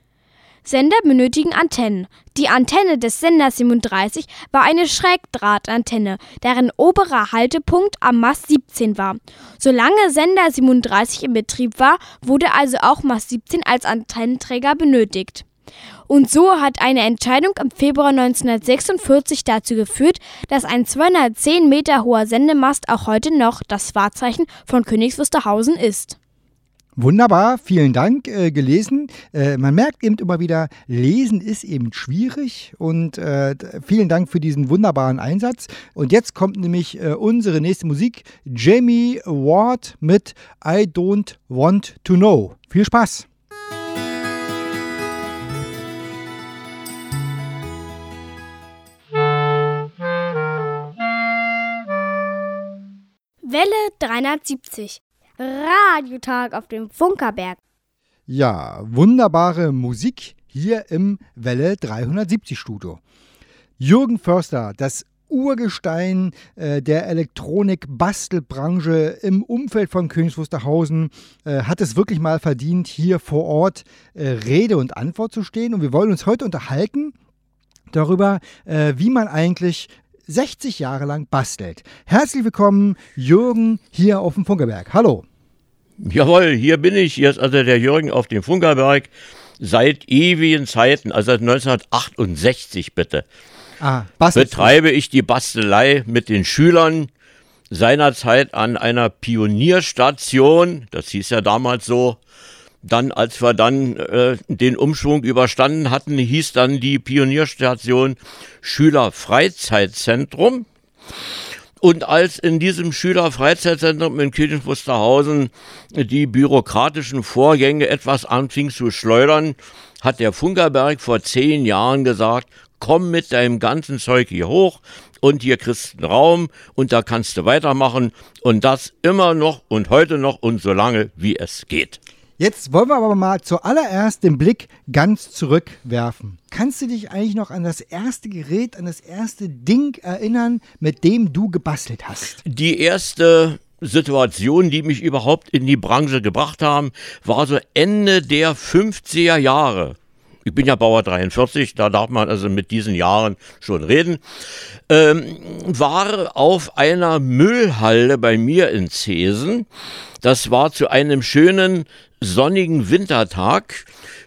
Sender benötigen Antennen. Die Antenne des Senders 37 war eine Schrägdrahtantenne, deren oberer Haltepunkt am Mast 17 war. Solange Sender 37 in Betrieb war, wurde also auch Mast 17 als Antennenträger benötigt. Und so hat eine Entscheidung im Februar 1946 dazu geführt, dass ein 210 Meter hoher Sendemast auch heute noch das Wahrzeichen von Königs Wusterhausen ist. Wunderbar, vielen Dank, äh, gelesen. Äh, man merkt eben immer wieder, lesen ist eben schwierig und äh, vielen Dank für diesen wunderbaren Einsatz. Und jetzt kommt nämlich äh, unsere nächste Musik, Jamie Ward mit I Don't Want to Know. Viel Spaß! Welle 370. Radiotag auf dem Funkerberg. Ja, wunderbare Musik hier im Welle 370 Studio. Jürgen Förster, das Urgestein äh, der Elektronik-Bastelbranche im Umfeld von Königs Wusterhausen, äh, hat es wirklich mal verdient, hier vor Ort äh, Rede und Antwort zu stehen. Und wir wollen uns heute unterhalten darüber, äh, wie man eigentlich 60 Jahre lang bastelt. Herzlich willkommen, Jürgen, hier auf dem Funkerberg. Hallo. Jawohl, hier bin ich. Hier ist also der Jürgen auf dem Funkerberg seit ewigen Zeiten, also seit 1968 bitte. Ah, betreibe ich die Bastelei mit den Schülern seinerzeit an einer Pionierstation, das hieß ja damals so, dann, als wir dann äh, den Umschwung überstanden hatten, hieß dann die Pionierstation Schülerfreizeitzentrum. Und als in diesem Schülerfreizeitzentrum in Kirchen Wusterhausen die bürokratischen Vorgänge etwas anfing zu schleudern, hat der Funkerberg vor zehn Jahren gesagt, komm mit deinem ganzen Zeug hier hoch und hier kriegst du einen Raum und da kannst du weitermachen und das immer noch und heute noch und so lange wie es geht. Jetzt wollen wir aber mal zuallererst den Blick ganz zurückwerfen. Kannst du dich eigentlich noch an das erste Gerät, an das erste Ding erinnern, mit dem du gebastelt hast? Die erste Situation, die mich überhaupt in die Branche gebracht haben, war so Ende der 50er Jahre. Ich bin ja Bauer 43, da darf man also mit diesen Jahren schon reden. Ähm, war auf einer Müllhalde bei mir in Zesen. Das war zu einem schönen sonnigen Wintertag